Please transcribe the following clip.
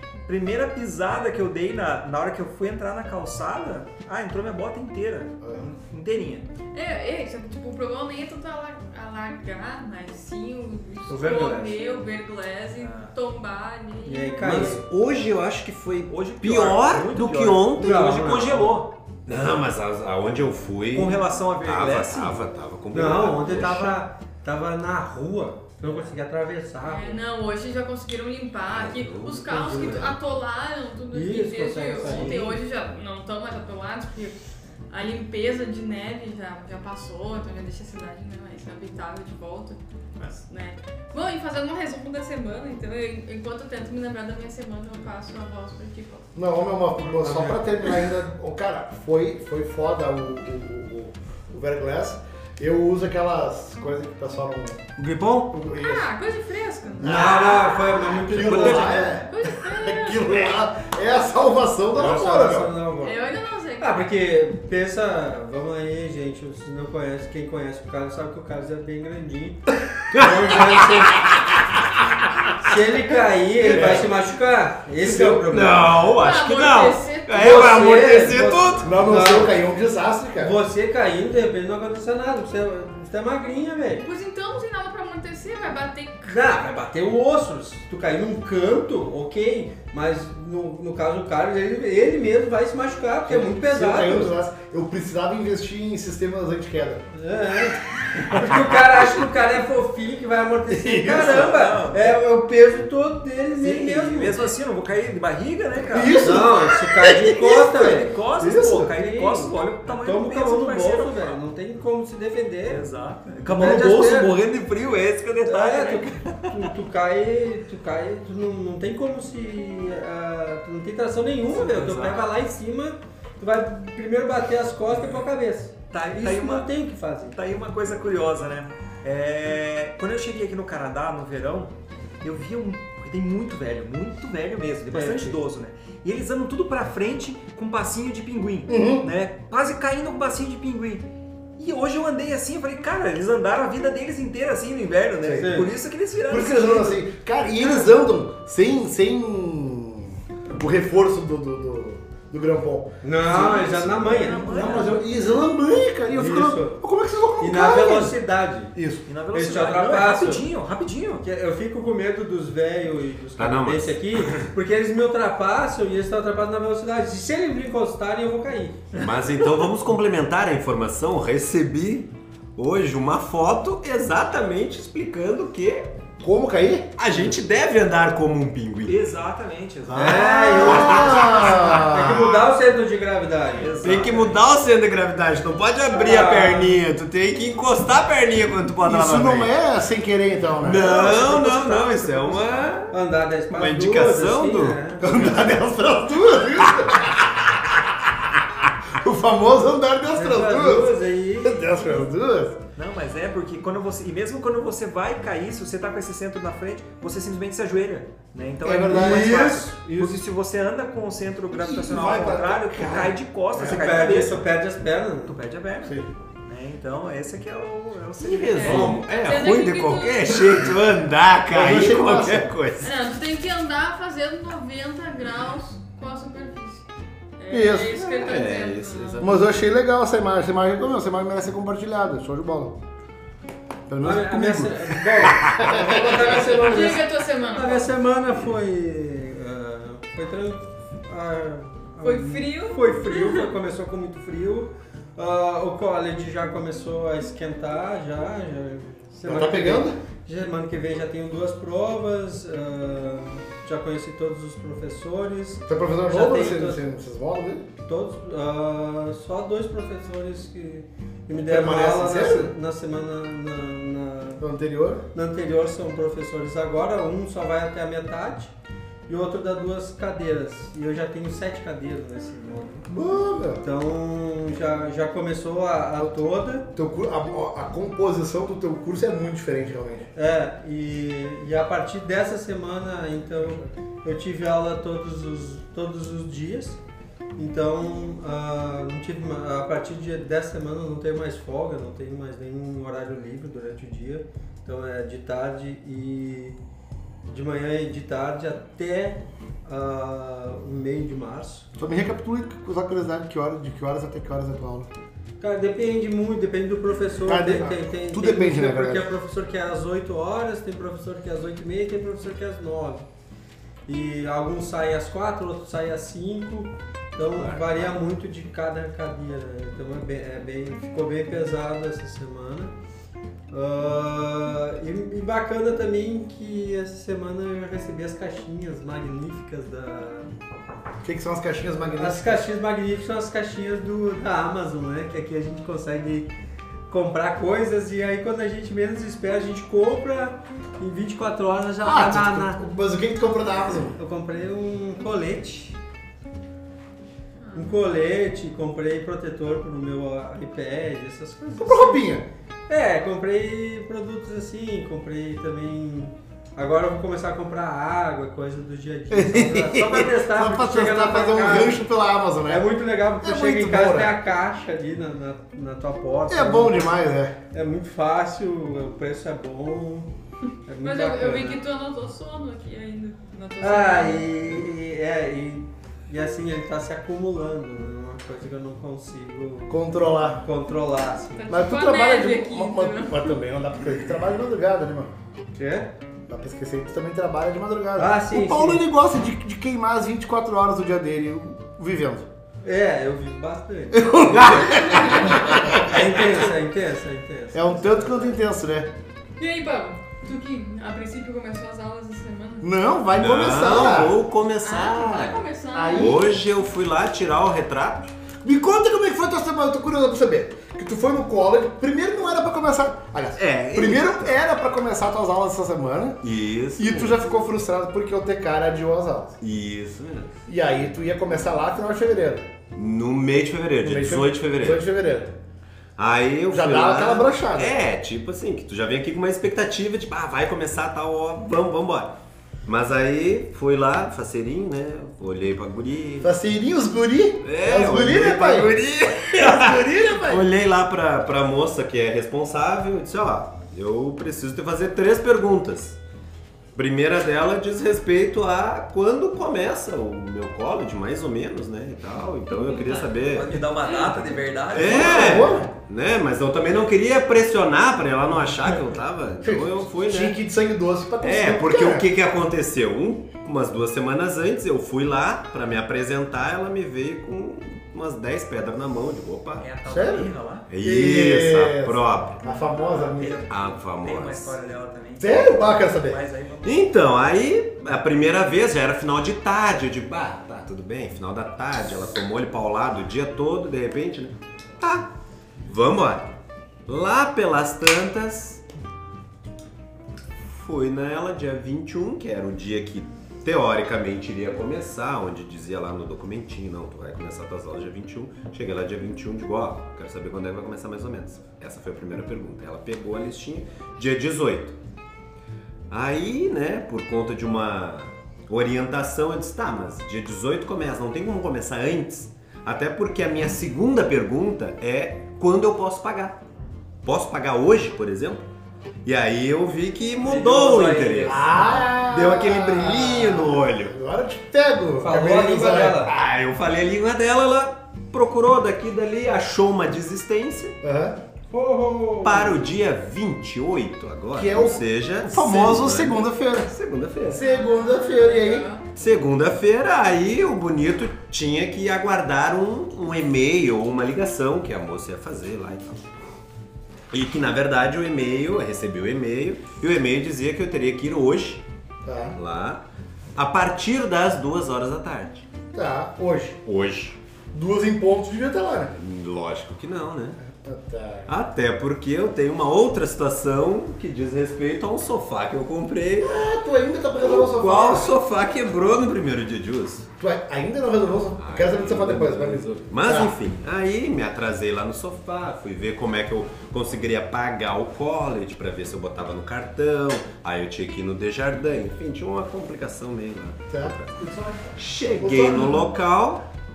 Primeira pisada que eu dei na, na hora que eu fui entrar na calçada, ah, entrou minha bota inteira. Inteirinha. É, é, só que, tipo, o problema nem é tanto ala- alargar, mas sim o O verglese. escorrer, o verglese, Ah. tombar ali. E aí caiu. Mas hoje eu acho que foi Hoje pior, muito do que pior. ontem. Não, Hoje não. congelou Não, mas a- aonde eu fui. com relação a Tava, verglés. tava, tava complicado. Não, ontem Poxa. tava, tava na rua, eu não conseguia atravessar. É, não, hoje já conseguiram limpar aqui. eu Os não carros que entendi, né? atolaram tudo aqui Isso, desde consegue sair. ontem, hoje já não estão mais atolados, porque a limpeza de neve já, já passou, então já deixa a cidade né, mais habitável de volta. Mas, né. Bom, e fazendo um resumo da semana, então eu- enquanto eu tento me lembrar da minha semana, eu passo a voz pra ti, Paulo. Não, meu, mas pô, só pra terminar ainda, o cara, foi, foi foda o, o, o, o Verglass. Eu uso aquelas coisas que o pessoal não. Gripom? Isso. Ah, coisa fresca! Não, Ah, não, foi mas muito Aquilo lá é. Coisa fresca! Aquilo lá é a salvação da namora, meu. agora. Eu ainda não sei. Ah, porque pensa, vamos aí, gente, se não conhece, quem conhece o Carlos sabe que o Carlos é bem grandinho. Então, se ele cair, ele vai se machucar. Esse é o problema. Não, acho que não. Amortecer tudo. É, vai amortecer Você- tudo. Não, Não. não sei, caiu um desastre, cara. Você caindo, de repente não aconteceu nada, você, você é magrinha, velho. Pois então não tem nada pra acontecer, vai bater. Não, vai bater o osso. Se tu cair num canto, ok. Mas no, no caso do Carlos, ele, ele mesmo vai se machucar, porque é muito pesado. Caiu um desastre. Eu precisava investir em sistemas anti-queda. É. Porque o cara acha que o cara é fofinho, que vai Isso. amortecer. Caramba, é, é o peso todo dele Sim, nele mesmo. mesmo assim, eu não vou cair de barriga, né, cara? Isso. Não, se cai de costa, Cair velho. de costas, Isso. pô, cair de costas, olha o tamanho Toma do o peso camão do no parceiro, bolso, velho. Não tem como se defender. Exato. Camão no Perde as bolso, pernas. morrendo de frio, esse que é o detalhe, É, né? tu, tu, tu cai, tu cai, tu não, não tem como se. ah, tu não tem tração nenhuma, velho. Teu pé Exato. vai lá em cima, tu vai primeiro bater as costas e com a cabeça. Tá, tá aí Isso uma, não tem o que fazer. Tá aí uma coisa curiosa, né? É, quando eu cheguei aqui no Canadá, no verão, eu vi um. porque Tem muito velho, muito velho mesmo, tem bastante É. idoso, né? E eles andam tudo pra frente com um passinho de pinguim, Uhum. né? Quase caindo com um passinho de pinguim. E E hoje eu andei assim, eu falei, cara, eles andaram a vida deles inteira assim no inverno, né? Sim. Por isso que eles viraram. Por isso que desse eles andam jeito. assim. Cara, e eles andam sem, sem o reforço do, do, do, do grampom. Não, Sim, eles andam Ah, na Na manha. manha. Não, mas eu, e eles andam bem, cara. E eu fico Isso. falando, como é que vocês vão com E o na cara? velocidade. Isso. E na Eles te velocidade. Não, é ultrapassam. rapidinho, rapidinho. Que Eu fico com medo dos velhos e dos Ah, não, canadenses aqui, porque eles me ultrapassam e eles estão ultrapassando na velocidade. Se eles me encostarem, eu vou cair. Mas então vamos complementar a informação. Recebi hoje uma foto exatamente explicando que Como cair? a gente deve andar como um pinguim. Exatamente, É, exatamente. Ah, Tem que mudar o centro de gravidade. Tem que mudar o centro de gravidade, não pode abrir a Ah. perninha, tu tem que encostar a perninha quando tu botar Isso lá pra não frente. é sem querer, então, né? Não, não, não, isso é uma. Andar da espada. Uma indicação assim, do- né? Andar de astraltura. o famoso andar de Essas astraltura. duas aí. De astraltura. Não, mas é porque quando você. E mesmo quando você vai cair, se você tá com esse centro na frente, você simplesmente se ajoelha. Né? Então É é, muito mais verdade. fácil. Isso, Porque se você anda com o centro gravitacional vai ao pra- contrário, tu cai de costas, você Você cai de perde, cabeça. você perde as pernas. Tu perde a perna. Sim. Né? Então esse aqui é o, é o Em segredo. resumo, é, Você ruim tem de que- qualquer jeito andar, Mas cair, eu achei qualquer coisa. É, tu tem que andar fazendo 90 graus com a superfície. É Isso. É isso que ele tá É, dizendo. isso, né? exatamente. Mas eu achei legal essa imagem. Essa imagem, como eu, essa imagem merece ser compartilhada. Show de bola. Pelo A menos minha- a minha comigo. se- Bom, eu vou botar minha semana. Diga a tua A semana. minha semana foi. ah, foi tranquilo. Foi frio. Foi frio, foi- começou com muito frio. Ah, o college já começou a esquentar, já. já Já semana tá que vem- pegando? Semana que vem já tenho duas provas, ah, já conheci todos os professores. Seu professor Já novo, tem vocês, tudo. vocês, vocês molam dele? Todos, ah, só dois professores que, que me deram Permanecem aula na, sempre? se- na semana na- na- Do anterior? na anterior são professores agora, um só vai até a metade e o outro dá duas cadeiras. E eu já tenho sete cadeiras nesse ano. Boa, meu. Então já, já começou a, a toda. Teu cu- a, a- a composição do teu curso é muito diferente, realmente. É, e, e a partir dessa semana, então, eu tive aula todos os, todos os dias. Então, ah, não tive, ma- a partir de, dessa semana eu não tenho mais folga, não tenho mais nenhum horário livre durante o dia. Então é de tarde e de manhã e de tarde até ah, o meio de março. Só me recapitula com só curiosidade que hora, de que horas até que horas é a tua aula. Cara, depende muito, depende do professor. Cara, tem, de- tem, tem, tudo tem depende, professor né, Porque verdade. tem professor que é às 8 horas, tem professor que é às 8 e meia, tem professor que é às 9. E alguns saem às 4, outros saem às 5. Então Ah, varia muito de cada cadeira. né? Então é bem, é bem- ficou bem pesado essa semana. Ah, e, e bacana também que essa semana eu recebi as caixinhas magníficas da, O que, que são as caixinhas magnéticas? as caixinhas magníficas são as caixinhas do, da Amazon, né? Que aqui a gente consegue comprar coisas e aí quando a gente menos espera, a gente compra em 24 horas já Ah, tá na, tu- na- tu- mas o que que tu comprou da Amazon? Eu comprei um colete. Um colete, comprei protetor pro meu iPad, essas coisas. Comprou roupinha. É, comprei produtos assim, comprei também. Agora eu vou começar a comprar água, coisa do dia a dia. Só pra, só pra testar, Só pra porque Tá, chega lá testar pra fazer um casa- gancho pela Amazon, é né? muito legal porque É tu chega muito em casa bom, tem né? a caixa ali na, na, na tua porta. É bom demais, né? É muito fácil, o preço é bom. É muito Mas eu, eu vi bacana. que tá- tu anotou sono aqui ainda. Na tua Ah, semana. e, e- é, e, e assim, ele tá se acumulando, né? uma coisa que eu não consigo Controlar. controlar. Assim. Tá Mas tipo tu a trabalha neve de. aqui, ma- ma- entendeu? Mas também não dá pra esquecer que tu trabalha de madrugada, né, mano? Quê? Dá pra esquecer que tu também trabalha de madrugada. Ah, sim, O Paulo sim. ele gosta de, de queimar as 24 horas do dia dele o- vivendo. É, eu vivo bastante. é intenso, é intenso, é intenso. É um tanto quanto intenso, né? E aí, Pablo? Tu que a princípio começou as aulas essa semana? Não, vai não, começar. vou Ah, tu tá começar. começando. Aí- Hoje eu fui lá tirar o retrato. Me conta como é que foi a tua semana, eu tô curioso pra saber. Que tu foi no college, primeiro não era pra começar. Aliás, É, primeiro era pra começar tuas aulas essa semana. Isso. E tu já ficou frustrado porque o TECAR adiou as aulas. Isso mesmo. E aí tu ia começar lá final de fevereiro. No meio de fevereiro, No dia meio 18 É, de fevereiro. 18 de fevereiro. Aí eu Já fui dá lá. aquela brochada. É, tipo assim, que tu já vem aqui com uma expectativa, tipo, ah, vai começar tal, ó, vamos, vambora. Mas aí fui lá, faceirinho, né? Olhei pra guri. Faceirinho, Tá os guri? os guri, olhei né, É, pra pai? guri. Os guri, né, pai? Olhei lá pra, pra moça que é responsável e disse, ó, eu preciso te fazer três perguntas. Primeira dela diz respeito a quando começa o meu college, mais ou menos, né, e tal. Então eu queria saber... Pode me dar uma data de verdade? É, né, mas eu também não queria pressionar pra ela não achar que eu tava, então eu fui, né. Chique de sangue doce pra É, torcer, porque cara. o que que aconteceu? Um- umas duas semanas antes eu fui lá pra me apresentar, ela me veio com umas 10 pedras na mão, digo, opa. É a tal Sério? menina lá. Isso, a Isso. própria. A famosa Tem, amiga. A tem uma famosa. história dela também. Sério? Ah, quero saber. Mas aí vamos... Então, aí a primeira vez já era final de tarde, eu digo, ah, tá, tudo bem, final da tarde, ela tomou ele paulado o dia todo, de repente, né? Tá, vambora. Lá pelas tantas, fui nela dia 21, que era o dia que teoricamente iria começar, onde dizia lá no documentinho, não, tu vai começar tuas aulas dia 21. Cheguei lá dia 21, digo, ó, quero saber quando é que vai começar mais ou menos. Essa foi a primeira pergunta. Ela pegou a listinha, dia 18. Aí, né, por conta de uma orientação, eu disse, tá, mas dia 18 começa, não tem como começar antes. Até porque a minha segunda pergunta é quando eu posso pagar. Posso pagar hoje, por exemplo? E aí eu vi que mudou o Brilhou os olhos. interesse. Ah! Deu aquele brilhinho no olho. Agora eu te pego. Falou a língua dela. Ah, eu falei a língua dela, ela procurou daqui e dali, achou uma desistência. Aham. Oh, Para o dia 28 agora, Que é ou o seja, Famoso semana- segunda-feira. Segunda-feira. Segunda-feira, e aí? Segunda-feira, aí o bonito tinha que aguardar um, um e-mail ou uma ligação que a moça ia fazer lá e tal. E que na verdade o e-mail, eu recebi o e-mail, e o e-mail dizia que eu teria que ir hoje Tá, lá a partir das duas horas da tarde. tá, hoje. Hoje. Duas em ponto devia estar lá, né? Lógico que não, né? Tá. Até porque eu tenho uma outra situação que diz respeito a um sofá que eu comprei. Ah, tu ainda tá pra resolver o sofá? Qual sofá quebrou no primeiro dia de uso? Tu ai- ainda não resolveu o sofá? Quero saber do sofá depois, vai resolver. Mas Tá. enfim, aí me atrasei lá no sofá, fui ver como é que eu conseguiria pagar o college pra ver se eu botava no cartão. Aí eu tinha que ir no Desjardins, enfim, tinha uma complicação meio lá. Tá. Cheguei no local,